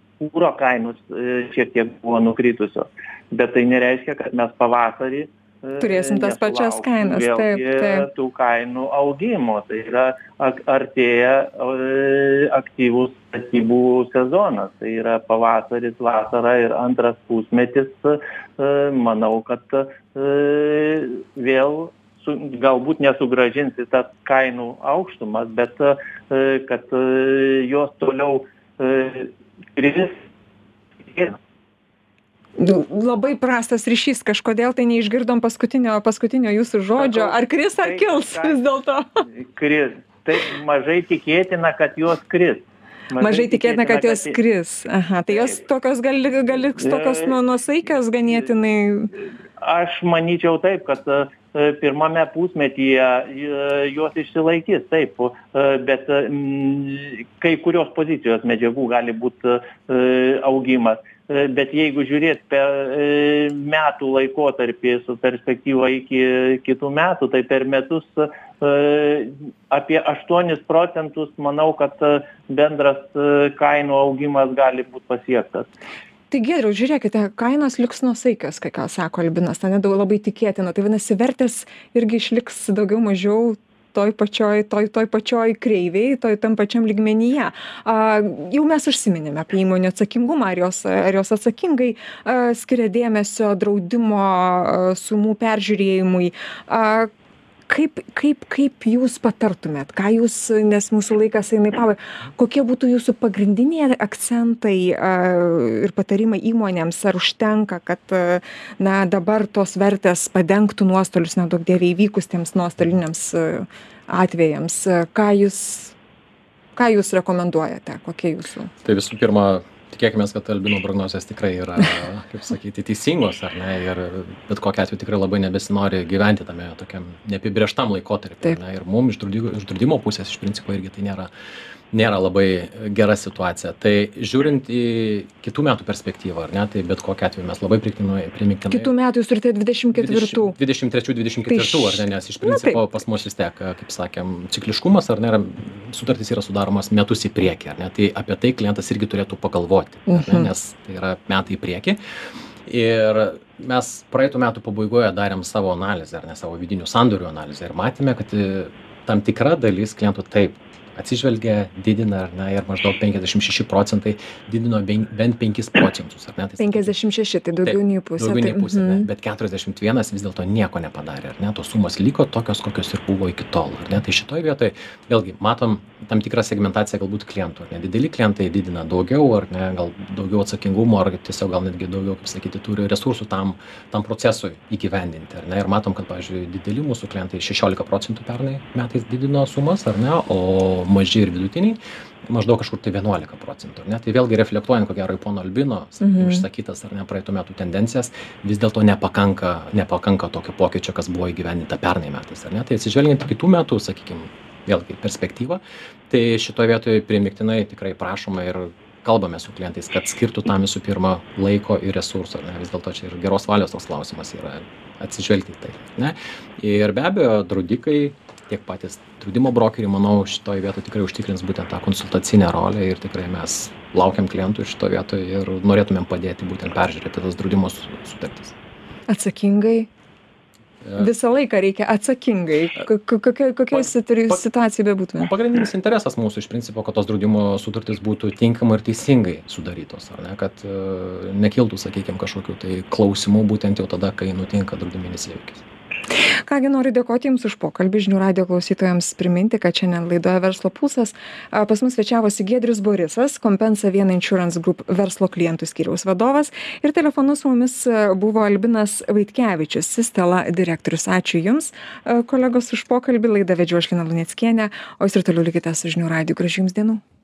kuro kainos šiek tiek buvo nukritusios bet tai nereiškia, kad mes pavasarį e, turėsim tas pačias kainas. Taip, taip. Tų kainų augimo. Tai yra artėja e, aktyvus statybų sezonas. Tai yra pavasaris, vasara ir antras pusmetis. E, manau, kad vėl su, galbūt nesugražinsi tas kainų aukštumas, bet kad jos toliau kris Nu, labai prastas ryšys, kažkodėl tai neišgirdom paskutinio, paskutinio jūsų žodžio. Ar kris, ar kils vis dėlto? Kris. Tai mažai tikėtina, kad jos kris. Mažai, mažai tikėtina, kad, kad jos kris. Aha, tai jos tokios gali, gali tokios nu, nusaikios ganėtinai. Aš manyčiau taip, kad pirmame pusmetyje e, jos išsilaikys, taip, e, bet kai kurios pozicijos medžiagų gali būti augimas E, bet jeigu žiūrėt per e, metų laikotarpį su perspektyva iki kitų metų, tai per metus e, apie 8 procentus manau, kad bendras kainų augimas gali būti pasiektas. Tai geriau, žiūrėkite, kainos liks nusaikios, kai ką sako Albinas, ten nedaug labai tikėtina. Tai vadinasi, vertės irgi išliks daugiau mažiau toj pačioj toj toj pačioj kreivėj toj tam pačiam lygmenyje a jau mes užsiminėme apie įmonių atsakingumą ar jos ar jos atsakingai a skiria dėmesio draudimo sumų peržiūrėjimui a kaip kaip kaip jūs patartumėt ką jūs nes mūsų laikas eina į pabaigą. Kokie būtų jūsų pagrindiniai akcentai a ir patarimai įmonėms ar užtenka kad na dabar tos vertės padengtų nuostolius neduok dieve įvykus tiems nuostoliniams atvejams? Ką jūs ką jūs rekomenduojate? Kokie jūsų? Tai visų pirma tikėkimės kad albino prognozės tikrai yra kaip sakyti teisingos ar ne? Ir bet kokiu atveju tikrai labai nebesinori gyventi tame tokiam neapibrėžtam laikotarpy ar ne? Ir mum iš draudiko iš draudimo pusės iš principo irgi tai nėra nėra labai gera situacija. Tai žiūrint į kitų metų perspektyvą, ar ne, tai bet kokiu atveju mes labai primiktinai. primiktinai kitų metų jūs turite 24. 23-24, tai ar ne, nes iš principo pas mus vis tiek, kaip sakėm, cikliškumas, ar ne, sutartys yra sudaromas metus į priekį, ar ne, tai apie tai klientas irgi turėtų pagalvoti, ne, mhm. nes tai yra metai į priekį. Ir mes praeitų metų pabaigoje darėm savo analizę, ar ne savo vidinių sandorių analizę ir matėme, kad tam tikra dalis klientų taip atsižvelgia didina ar ne ir maždaug penkiasdešim šeši procentai didino ben bent penkis procentus ar ne? Tai penkiasdešim šeši tai daugiau nei pusė daugiau tai nei pusė ar ne? mhm. bet keturiasdešimt vienas vis dėlto nieko nepadarė ar ne? Tos sumos liko tokios kokios ir buvo iki tol ar ne? Tai šitoj vietoj vėlgi matom tam tikrą segmentaciją galbūt klientų ar ne? Dideli klientai didina daugiau ar ne? Gal daugiau atsakingumo ar tiesiog gal netgi daugiau kaip sakyti turi resursų tam tam procesui įgyvendinti ar ne? Ir matom kad pavyzdžiui dideli mūsų klientai šešiolika procentų pernai metais didino sumas ar ne? O maži ir vidutiniai maždaug kažkur tai vienuolika procentų ar ne? Tai vėlgi reflektuojant ko gero į pono albino Mhm. išsakytas ar ne praeitų metų tendencijas vis dėlto nepakanka nepakanka tokio pokyčio kas buvo įgyvendinta pernai metais tai atsižvelgiant į kitų metų sakykim vėlgi perspektyvą tai šitoj vietoj primygtinai tikrai prašome ir kalbame su klientais kad skirtų tam visų pirma laiko ir resursų ne? Vis dėlto čia ir geros valios toks klausimas yra atsižvelgti į tai ne? Ir be abejo draudikai tiek patys draudimo brokeriai manau šitoj vietoj tikrai užtikrins būtent tą konsultacinę rolę ir tikrai mes laukiam klientų šitoj vietoj ir norėtumėm padėti būtent peržiūrėti tas draudimo su- sutartis. Atsakingai? E, visą laiką reikia atsakingai. Ko- ko- kokioj kokioj Pa- situ- pa- situacijoj bebūtume pagrindinis interesas mūsų iš principo kad tos draudimo sutartys būtų tinkamai ir teisingai sudarytos ar ne? Kad e, nekiltų sakykim kažkokių tai klausimų būtent jau tada kai nutinka draudiminis įvykis ką gi noriu dėkoti jums už pokalbį žinių radijo klausytojams priminti kad šiandien laidoje verslo pulsas pas mus svečiavosi giedrius borisas kompensa viena insurance group verslo klientų skyriaus vadovas ir telefonu su mumis buvo albinas vaitkevičius sistela direktorius. Ačiū jums kolegos už pokalbį. Laidą vedžiau aš lina luneckienė o jūs ir toliau likite su žinių radiju gražių jums dienų.